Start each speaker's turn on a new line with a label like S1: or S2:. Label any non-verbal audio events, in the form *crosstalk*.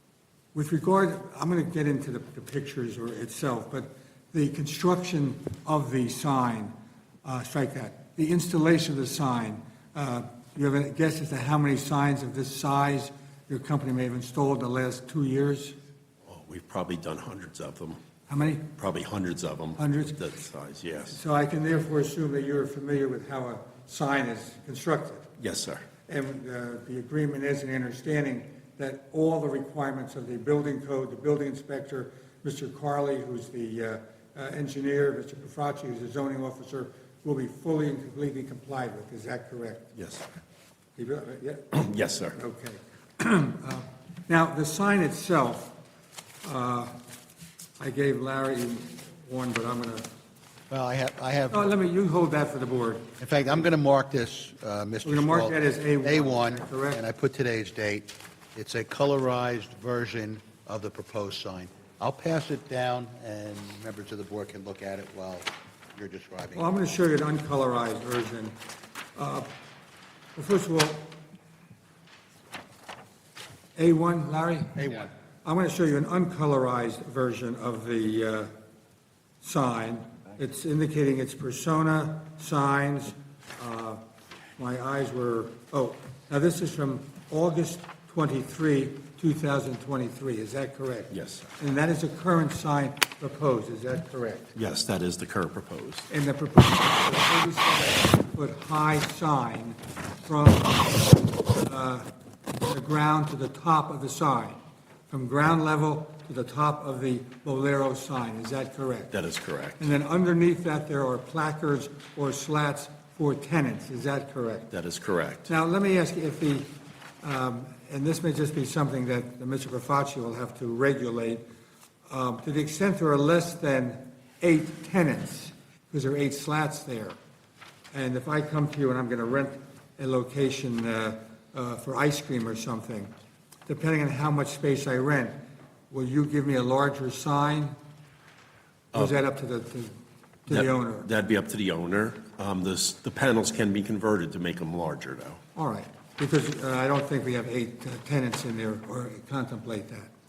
S1: with regard, I'm going to get into the the pictures or itself, but the construction of the sign, uh, strike that, the installation of the sign, uh, you have a guess as to how many signs of this size your company may have installed in the last two years?
S2: Oh, We've probably done hundreds of them,
S1: How many?
S2: probably hundreds of them.
S1: Hundreds?
S2: That size, yes.
S1: So I can therefore assume that you're familiar with how a sign is constructed.
S2: Yes, sir.
S1: And uh, the agreement is an understanding that all the requirements of the building code, the building inspector, Mr. Carley, who's the uh, uh, engineer, Mr. Profacci, who's the zoning officer, will be fully and completely complied with. Is that correct?
S2: Yes.
S1: You feel- uh, Yeah? *clears throat*
S2: Yes, sir.
S1: Okay. Uh, Now, the sign itself, uh, I gave Larry one, but I'm going to,
S3: Well, I have, I have,
S1: oh, let me, you hold that for the board.
S3: in fact, I'm going to mark this, uh, Mr.
S1: We're gonna mark
S3: Schwalb,
S1: that as A1, is that correct?
S3: A1, and I put today's date. It's a colorized version of the proposed sign. I'll pass it down, and members of the board can look at it while you're describing.
S1: Well, I'm going to show you an uncolorized version. Uh, Well, first of all, A1, Larry?
S3: A1.
S1: I'm going to show you an uncolorized version of the uh, sign. It's indicating its persona, signs. uh, My eyes were, oh, now this is from August 23, 2023, is that correct?
S2: Yes, sir.
S1: And that is a current sign proposed, is that correct?
S2: Yes, that is the current proposed.
S1: and the proposed 37-foot-high sign from uh, the ground to the top of the sign, from ground level to the top of the Bolero sign, is that correct?
S2: That is correct.
S1: And then underneath that, there are placards or slats for tenants, is that correct?
S2: That is correct.
S1: Now, let me ask you if the, um, and this may just be something that Mr. Profacci will have to regulate, um, to the extent there are less than eight tenants, because there are eight slats there, and if I come to you and I'm going to rent a location uh, uh, for ice cream or something, depending on how much space I rent, will you give me a larger sign? Or is that up to the, to to
S2: That-
S1: the owner?
S2: That'd be up to the owner. Um, this, the panels can be converted to make them larger, though.
S1: All right, because uh, I don't think we have eight uh, tenants in there or contemplate that.